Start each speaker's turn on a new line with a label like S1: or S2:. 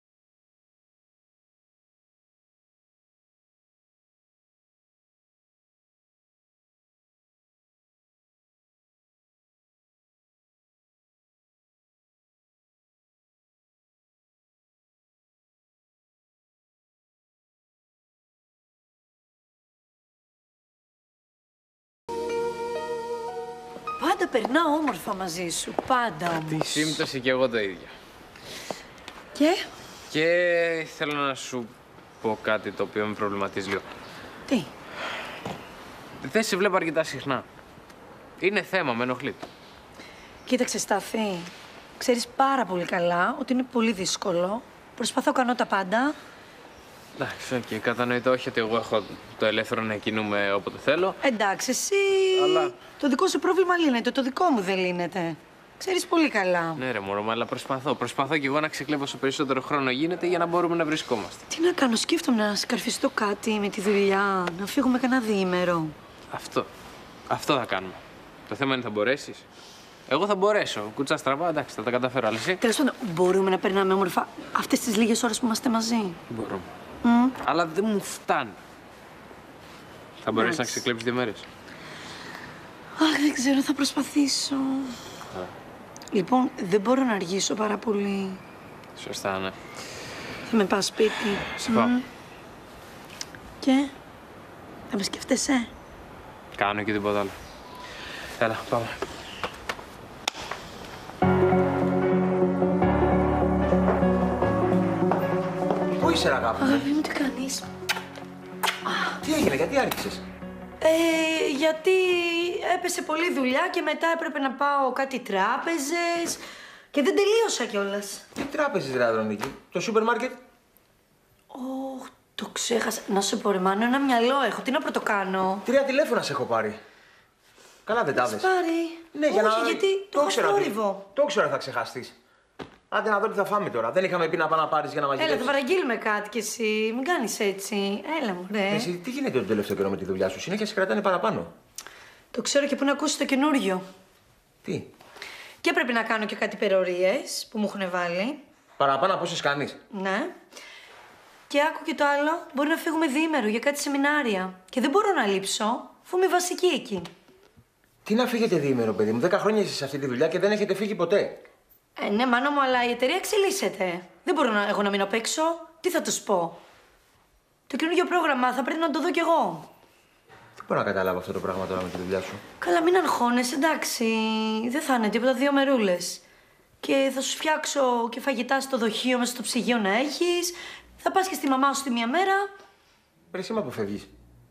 S1: Πάντα περνάω όμορφα μαζί σου. Πάντα όμως.
S2: Τη σύμπτωση και εγώ το ίδιο.
S1: Και,
S2: Και θέλω να σου πω κάτι το οποίο με προβληματίζει λίγο.
S1: τι;
S2: Δεν σε βλέπω αρκετά συχνά. Είναι θέμα, με ενοχλεί.
S1: Κοίταξε, Στάθη. Ξέρεις πάρα πολύ καλά ότι είναι πολύ δύσκολο. Προσπαθώ κάνω τα πάντα.
S2: Εντάξει, οκ, κατανοητό. Όχι ότι εγώ έχω το ελεύθερο να κινούμε όποτε θέλω.
S1: Εντάξει, εσύ.
S2: Αλλά-
S1: Το δικό σου πρόβλημα λύνεται. Το δικό μου δεν λύνεται. Ξέρεις πολύ καλά.
S2: Ναι, ρε μωρό, μου, αλλά προσπαθώ. Προσπαθώ και εγώ να ξεκλέβω όσο περισσότερο χρόνο γίνεται για να μπορούμε να βρισκόμαστε.
S1: Τι να κάνω, σκέφτομαι να σκαρφιστώ κάτι με τη δουλειά, να φύγουμε κανένα διήμερο.
S2: Αυτό. Αυτό θα κάνουμε. Το θέμα είναι θα μπορέσεις. Εγώ θα μπορέσω. Κούτσα στραβά, εντάξει, θα τα καταφέρω. Αλλά εσύ;
S1: Τέλος πάντων, μπορούμε να περνάμε όμορφα αυτές τις λίγες ώρες που είμαστε μαζί.
S2: Μπορούμε.
S1: Μμ.
S2: Αλλά δεν μου φτάνει. Θα μπορέσεις να
S1: Εντάξει.
S2: ξεκλέψεις δύο μέρες.
S1: Αχ, δεν ξέρω, θα προσπαθήσω. Λοιπόν, δεν μπορώ να αργήσω πάρα πολύ.
S2: Σωστά, ναι.
S1: Θα με πας σπίτι.
S2: Σε πάω.
S1: Μμ. Και, θα με σκέφτεσαι;
S2: Κάνω και τίποτα άλλο. Έλα, πάμε.
S3: Πού είσαι, ρε αγάπη μου;
S1: Αγάπη μου, τι κάνεις;
S3: Τι έγινε, γιατί άρχισες;
S1: Ε, γιατί έπεσε πολλή δουλειά και μετά έπρεπε να πάω κάτι τράπεζες και δεν τελείωσα κιόλας.
S3: Τι τράπεζες, ρε Αδρονίκη. Το σούπερ μάρκετ;
S1: Ωχ, το ξέχασα. Να σου πω, ρε Μάνο, ένα μυαλό έχω. Τι να πρωτοκάνω;
S3: Τρία τηλέφωνα σε έχω πάρει. Καλά δεν τα
S1: Has
S3: δες.
S1: πάρει.
S3: Ναι, για
S1: Όχι,
S3: να...
S1: γιατί το έχω
S3: ήξερα ότι-
S1: θόρυβο.
S3: Το ήξερα ότι θα ξεχαστείς. Άντε να δω τι θα φάμε τώρα. Δεν είχαμε πει να πάμε να πάρεις για να
S1: Έλα,
S3: μαζέψεις.
S1: θα παραγγείλουμε κάτι κι εσύ. Μην κάνεις έτσι. Έλα μου, ρε.
S3: Εσύ τι γίνεται τον τελευταίο καιρό με τη δουλειά σου; Συνέχεια σε κρατάνε παραπάνω.
S1: Το ξέρω και πού να ακούσεις το καινούριο.
S3: Τι;
S1: Και πρέπει να κάνω και κάτι υπερορίες που μου έχουν βάλει.
S3: Παραπάνω από όσες κάνεις.
S1: Ναι. Και άκου και το άλλο. Μπορεί να φύγουμε διήμερο για κάτι σεμινάρια. Και δεν μπορώ να λείψω, αφού είμαι βασική εκεί.
S3: Τι να φύγετε διήμερο, παιδί μου; Δέκα χρόνια είσαι σε αυτή τη δουλειά και δεν έχετε φύγει ποτέ.
S1: Ε, ναι, μάνο μου, αλλά η εταιρεία εξελίσσεται. Δεν μπορώ να, εγώ να μείνω απ' έξω. Τι θα τους πω; Το καινούργιο πρόγραμμα θα πρέπει να το δω κι εγώ.
S3: Δεν μπορώ να καταλάβω αυτό το πράγμα τώρα με τη δουλειά σου;
S1: Καλά, μην αγχώνεσαι, εντάξει. Δεν θα είναι τίποτα δύο μερούλες. Και θα σου φτιάξω και φαγητά στο δοχείο μέσα στο ψυγείο να έχεις. Θα πας και στη μαμά σου τη μία μέρα.
S3: Ρε, εσύ με αποφεύγεις.